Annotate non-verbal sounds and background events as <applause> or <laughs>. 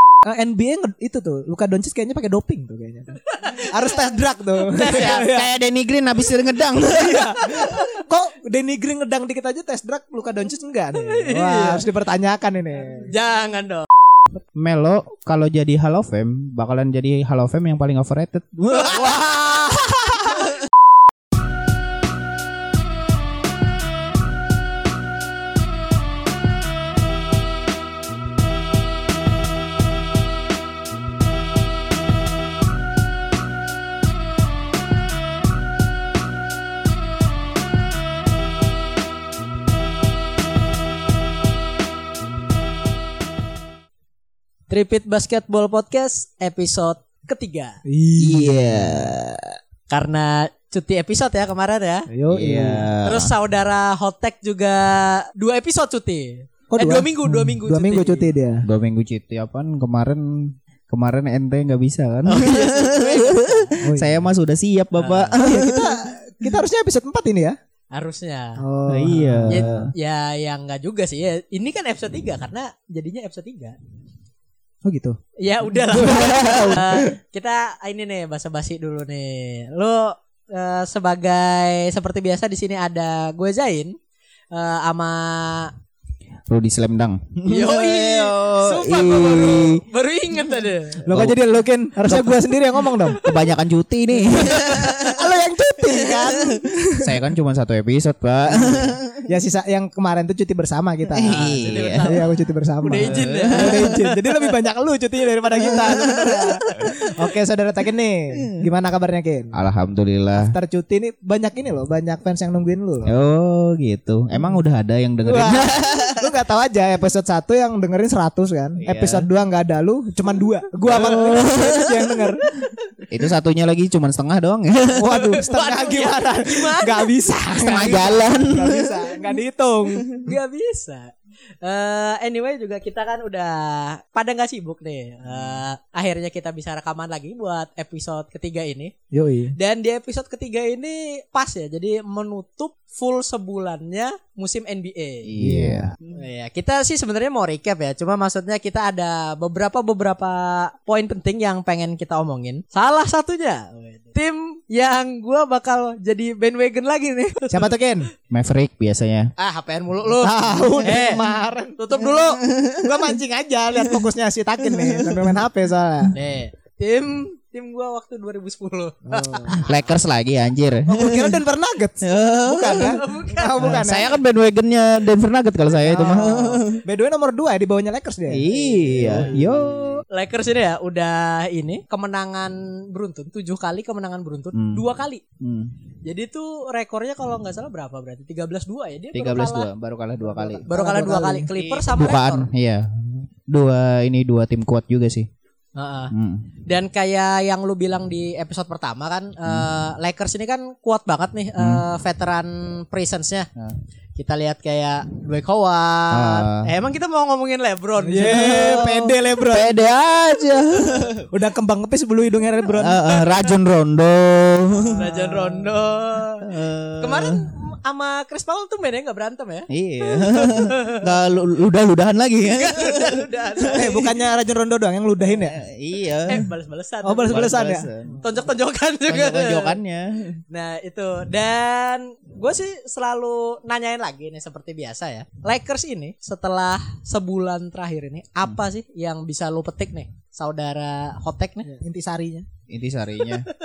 Eh, NBA nge- itu tuh Luka Doncic kayaknya pakai doping tuh <laughs> kayaknya. Harus tes drug tuh. ya. Kayak- Iya, Kayak Denny Green habis ngedang. Iya. <laughs> Kok Denny Green ngedang dikit aja tes drug Luka Doncic enggak Iya. nih? Wah, harus dipertanyakan ini. Jangan dong. Melo kalau jadi Hall of Fame bakalan jadi Hall of Fame yang paling overrated. Tripit Basketball Podcast episode ketiga. Iya. Karena cuti episode ya kemarin ya. Yo, Iya. Terus saudara Hotek juga dua episode cuti. eh, dua minggu, dua minggu Dua minggu cuti dia. Dua minggu cuti apaan kemarin kemarin ente nggak bisa kan? iya. <laughs> Oh, iya. Saya mah sudah siap bapak. Oh, iya, kita kita harusnya episode 4 ini ya. Harusnya. Oh. iya. Ya, ya yang enggak juga sih. Ya, ini kan episode 3 karena jadinya episode 3. Oh gitu. Ya udah lah. Eh, kita ini nih basa-basi dulu nih. Lu eh, sebagai seperti biasa di sini ada gue Zain eh, sama Lu di slam dunk. Yoi. Iya. Sumpah gue baru, baru inget tadi. <laughs> Lo kok jadi Oh. lo Kin? Harusnya gue sendiri yang ngomong dong. Kebanyakan cuti nih. <laughs> Lo yang cuti kan. Saya kan cuma satu episode pak. ya sisa yang kemarin tuh cuti bersama kita. Jadi <laughs> Iya. pertama, Iya, aku cuti bersama. Udah izin ya. Udah izin. Jadi lebih banyak lu cutinya daripada kita. sebenarnya. Oke, saudara Tekin nih. Gimana kabarnya Kin? Alhamdulillah. After cuti nih banyak ini loh, banyak fans yang nungguin lu. Loh. Oh gitu. Emang udah ada yang Wah, dengerin? lu gak tahu aja episode 1 yang dengerin 100 kan. Iya. Episode 2 gak ada lu, cuman 2. Gua sama lu <laughs> yang denger. Itu satunya lagi cuma setengah doang ya. Waduh, ya. setengah Waduh, gimana? gimana? Gak bisa. Setengah jalan. Gak bisa, gak dihitung. Gak bisa. Eh, anyway juga kita kan udah pada nggak sibuk nih. Eh, akhirnya kita bisa rekaman lagi buat episode ketiga ini. Yoi. Dan di episode ketiga ini pas ya. Jadi menutup full sebulannya musim NBA. Iya. Iya, kita sih sebenarnya mau recap ya. Cuma maksudnya kita ada beberapa beberapa poin penting yang pengen kita omongin. Salah satunya tim yang gua bakal jadi bandwagon lagi nih. Siapa tuh Ken? Maverick biasanya. Ah, HPN mulu lu. Tahu Eh, kemarin. tutup dulu. Gua mancing aja lihat fokusnya si Takin nih sambil main HP soalnya. Nih, tim tim gua waktu 2010. Lakers lagi anjir. Oh, gua kira Denver Nuggets. Bukan kan? Bukan. Oh, bukan. ya? Saya kan bandwagonnya Denver Nuggets kalau saya itu mah. Oh. By the way nomor 2 ya di bawahnya Lakers dia. Iya, yo. Lakers ini ya udah ini kemenangan beruntun 7 kali kemenangan beruntun, Hmm. dua kali. Hmm, Jadi tuh rekornya kalau nggak salah berapa berarti? 13-2 ya dia baru 13-2 baru kalah dua kali. kalah baru kalah dua kali. Clippers sama Raptors. Bukaan, iya. Dua ini dua tim kuat juga sih. Heeh. Hmm. Dan kayak yang lu bilang di episode pertama kan eh, Lakers ini kan kuat banget nih eh, Hmm. veteran presence-nya. Ah. Kita lihat kayak Dwight Howard. Ah. Eh, Iya. emang kita mau ngomongin LeBron. di sini? Yeah, Eh, pede LeBron. Pede aja. Udah kembang kepis sebelum hidungnya LeBron. Eh, eh, Rajon Rondo. Rajon Rondo. Kemarin sama Chris Paul tuh mainnya nggak berantem ya? Eh. <laughs> Iya. Enggak ludah-ludahan lagi <laughs> ya. <laughs> Udah. eh, bukannya Rajon Rondo doang yang ludahin ya? Eh Iya. balas-balasan. Oh, balas-balasan ya. Tonjok-tonjokan juga. <laughs> Tonjok-tonjokannya. Nah itu dan gue sih selalu nanyain lagi nih seperti biasa ya. Lakers ini setelah sebulan terakhir ini apa sih yang bisa lo petik nih saudara Hotek nih? Intisarinya. <laughs> Intisarinya.